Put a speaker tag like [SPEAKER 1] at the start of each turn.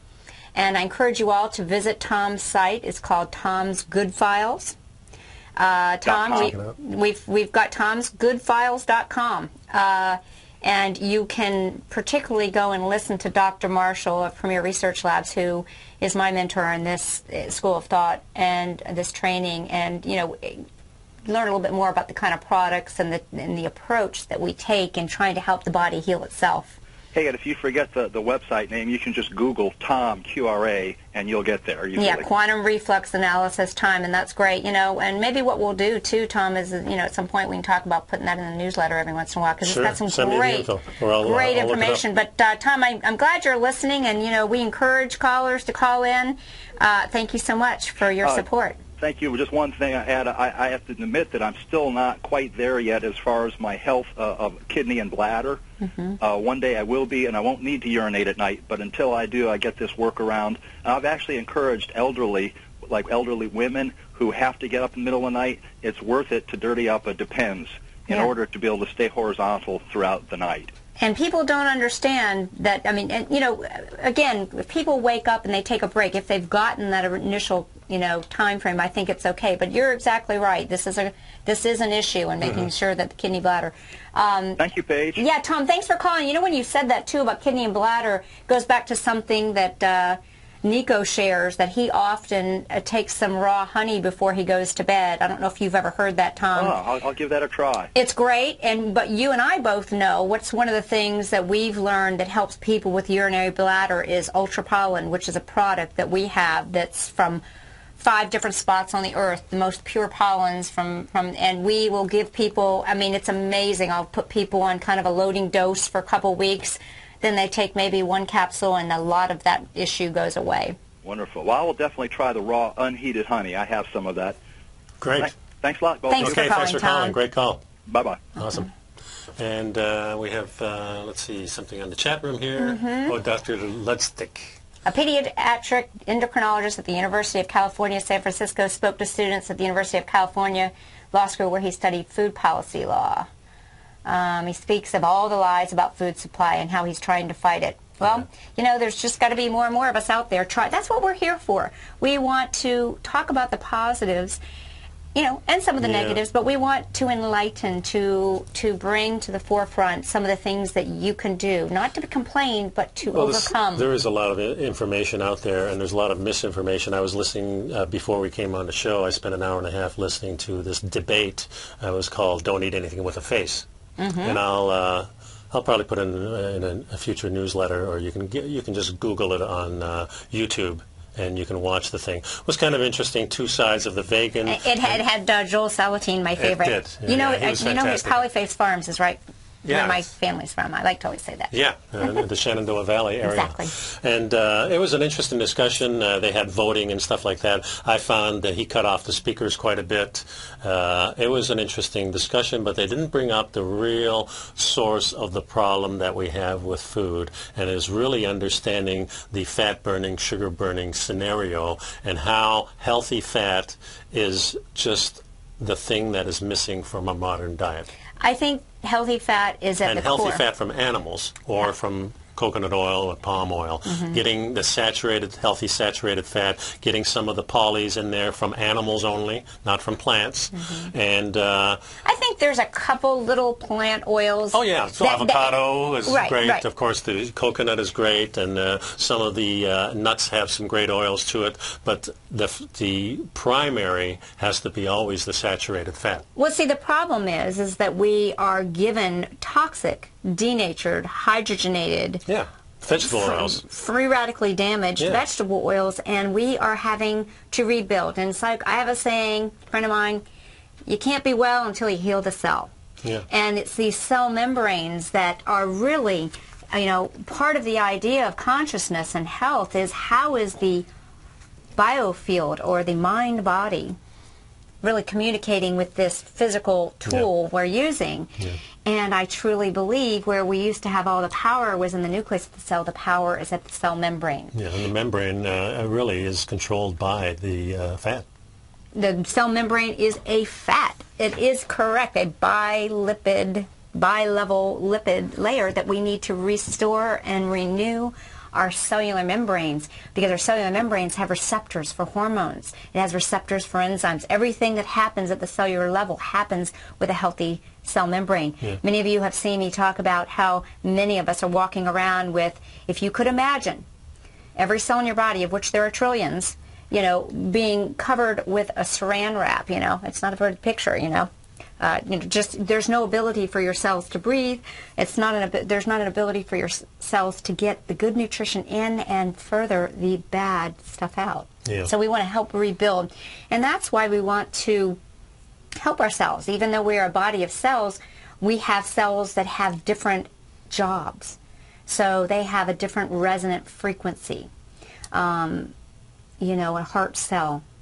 [SPEAKER 1] And I encourage you all to visit Tom's site. It's called Tom's Good Files. Uh, Tom, we, we've we've got Tom'sGoodFiles.com, uh, and you can particularly go and listen to Dr. Marshall of Premier Research Labs, who is my mentor in this uh, school of thought and this training, and you know learn a little bit more about the kind of products and the and the approach that we take in trying to help the body heal itself.
[SPEAKER 2] Hey, and if you forget the, the website name, you can just Google Tom QRA and you'll get there. Easily.
[SPEAKER 1] Yeah, quantum reflex analysis time, and that's great. You know, and maybe what we'll do too, Tom, is you know at some point we can talk about putting that in the newsletter every once in a while because
[SPEAKER 3] Sure.
[SPEAKER 1] it's got some
[SPEAKER 3] Send
[SPEAKER 1] great,
[SPEAKER 3] I'll, uh,
[SPEAKER 1] great
[SPEAKER 3] I'll look it up.
[SPEAKER 1] information. But uh, Tom, I, I'm glad you're listening, and you know we encourage callers to call in. Uh, thank you so much for your
[SPEAKER 2] Uh,
[SPEAKER 1] support.
[SPEAKER 2] Thank you. Just one thing I add, I, I have to admit that I'm still not quite there yet as far as my health uh, of kidney and bladder. Uh, one day I will be, and I won't need to urinate at night. But until I do, I get this workaround. And I've actually encouraged elderly, like elderly women who have to get up in the middle of the night. It's worth it to dirty up a Depends in
[SPEAKER 1] Yeah.
[SPEAKER 2] order to be able to stay horizontal throughout the night.
[SPEAKER 1] And people don't understand that. I mean, and, you know, again, if people wake up and they take a break, if they've gotten that initial, you know, time frame, I think it's okay. But you're exactly right. This is a this is an issue in making sure that the kidney bladder. Um,
[SPEAKER 2] Thank you, Paige.
[SPEAKER 1] yeah, Tom, thanks for calling. You know, when you said that too about kidney and bladder, goes back to something that uh, Nico shares that he often uh, takes some raw honey before he goes to bed. I don't know if you've ever heard that, Tom.
[SPEAKER 2] Oh, I'll, I'll give that a try.
[SPEAKER 1] It's great, and but you and I both know what's one of the things that we've learned that helps people with urinary bladder is ultrapollen, which is a product that we have that's from five different spots on the earth, the most pure pollens from, from and we will give people I mean it's amazing. I'll put people on kind of a loading dose for a couple weeks, then they take maybe one capsule and a lot of that issue goes away.
[SPEAKER 2] Wonderful. Well, I will definitely try the raw, unheated honey. I have some of that.
[SPEAKER 3] Great.
[SPEAKER 2] Thank- Thanks a lot, both
[SPEAKER 1] Thanks
[SPEAKER 2] of
[SPEAKER 1] for
[SPEAKER 3] okay,
[SPEAKER 2] you.
[SPEAKER 3] thanks for
[SPEAKER 1] calling, Tom.
[SPEAKER 3] calling. Great call.
[SPEAKER 2] Bye-bye.
[SPEAKER 3] Awesome. And uh, we have, uh, let's see, something on the chat room here.
[SPEAKER 1] Mm-hmm.
[SPEAKER 3] Oh, Dr. Lustig.
[SPEAKER 1] A pediatric endocrinologist at the University of California, San Francisco, spoke to students at the University of California Law School where he studied food policy law. Um, he speaks of all the lies about food supply and how he's trying to fight it. Well, you know, there's just got to be more and more of us out there. Try. That's what we're here for. We want to talk about the positives, you know, and some of the
[SPEAKER 3] Yeah.
[SPEAKER 1] negatives, but we want to enlighten, to to bring to the forefront some of the things that you can do, not to complain, but to
[SPEAKER 3] Well, this-
[SPEAKER 1] overcome.
[SPEAKER 3] there is a lot of information out there, and there's a lot of misinformation. I was listening uh, before we came on the show. I spent an hour and a half listening to this debate. Uh, it was called "Don't Eat Anything with a Face,"
[SPEAKER 1] Mm-hmm.
[SPEAKER 3] and I'll uh, I'll probably put it in, in a, a future newsletter, or you can get, you can just Google it on uh, YouTube. And you can watch the thing. It was kind of interesting. Two sides of the vegan.
[SPEAKER 1] It had had uh, Joel Salatin, my favorite.
[SPEAKER 3] It did. Yeah,
[SPEAKER 1] you know,
[SPEAKER 3] yeah,
[SPEAKER 1] uh, you know,
[SPEAKER 3] fantastic.
[SPEAKER 1] Polyface Farms is right
[SPEAKER 3] Yeah,
[SPEAKER 1] where my family's from. I like to always say that.
[SPEAKER 3] Yeah, uh, the Shenandoah Valley area.
[SPEAKER 1] Exactly.
[SPEAKER 3] And uh, it was an interesting discussion. Uh, they had voting and stuff like that. I found that he cut off the speakers quite a bit. Uh, it was an interesting discussion, but they didn't bring up the real source of the problem that we have with food, and is really understanding the fat burning, sugar burning scenario and how healthy fat is just the thing that is missing from a modern diet
[SPEAKER 1] I think healthy fat is at
[SPEAKER 3] and
[SPEAKER 1] the
[SPEAKER 3] healthy
[SPEAKER 1] core.
[SPEAKER 3] fat from animals or from coconut oil or palm oil,
[SPEAKER 1] Mm-hmm.
[SPEAKER 3] getting the saturated, healthy saturated fat, getting some of the polys in there from animals only, not from plants,
[SPEAKER 1] Mm-hmm.
[SPEAKER 3] and uh,
[SPEAKER 1] I think there's a couple little plant oils.
[SPEAKER 3] oh yeah, so
[SPEAKER 1] that- that-
[SPEAKER 3] avocado is
[SPEAKER 1] Right,
[SPEAKER 3] great.
[SPEAKER 1] right.
[SPEAKER 3] Of course, the coconut is great, and uh, some of the uh, nuts have some great oils to it. But the the primary has to be always the saturated fat.
[SPEAKER 1] Well, see, the problem is, is that we are given toxic, denatured, hydrogenated,
[SPEAKER 3] Yeah, vegetable oils.
[SPEAKER 1] free radically damaged
[SPEAKER 3] Yeah.
[SPEAKER 1] vegetable oils, and we are having to rebuild. And it's like I have a saying, a friend of mine, you can't be well until you heal the cell.
[SPEAKER 3] Yeah.
[SPEAKER 1] And it's these cell membranes that are really, you know, part of the idea of consciousness and health is how is the biofield or the mind body really communicating with this physical tool we're using. And I truly believe where we used to have all the power was in the nucleus of the cell, the power is at the cell membrane.
[SPEAKER 3] Yeah, and the membrane uh, really is controlled by the uh, fat.
[SPEAKER 1] The cell membrane is a fat. It is correct, a bilipid, bi-level lipid layer that we need to restore and renew our cellular membranes because our cellular membranes have receptors for hormones. It has receptors for enzymes. Everything that happens at the cellular level happens with a healthy cell membrane. Many of you have seen me talk about how many of us are walking around with, if you could imagine, every cell in your body, of which there are trillions, you know, being covered with a saran wrap, you know. It's not a pretty picture, you know. Uh, you know, just there's no ability for your cells to breathe. It's not an there's not an ability for your cells to get the good nutrition in and further the bad stuff out.
[SPEAKER 3] Yeah.
[SPEAKER 1] So we want to help rebuild, and that's why we want to help ourselves. Even though we are a body of cells, we have cells that have different jobs. So they have a different resonant frequency. Um, you know, a heart cell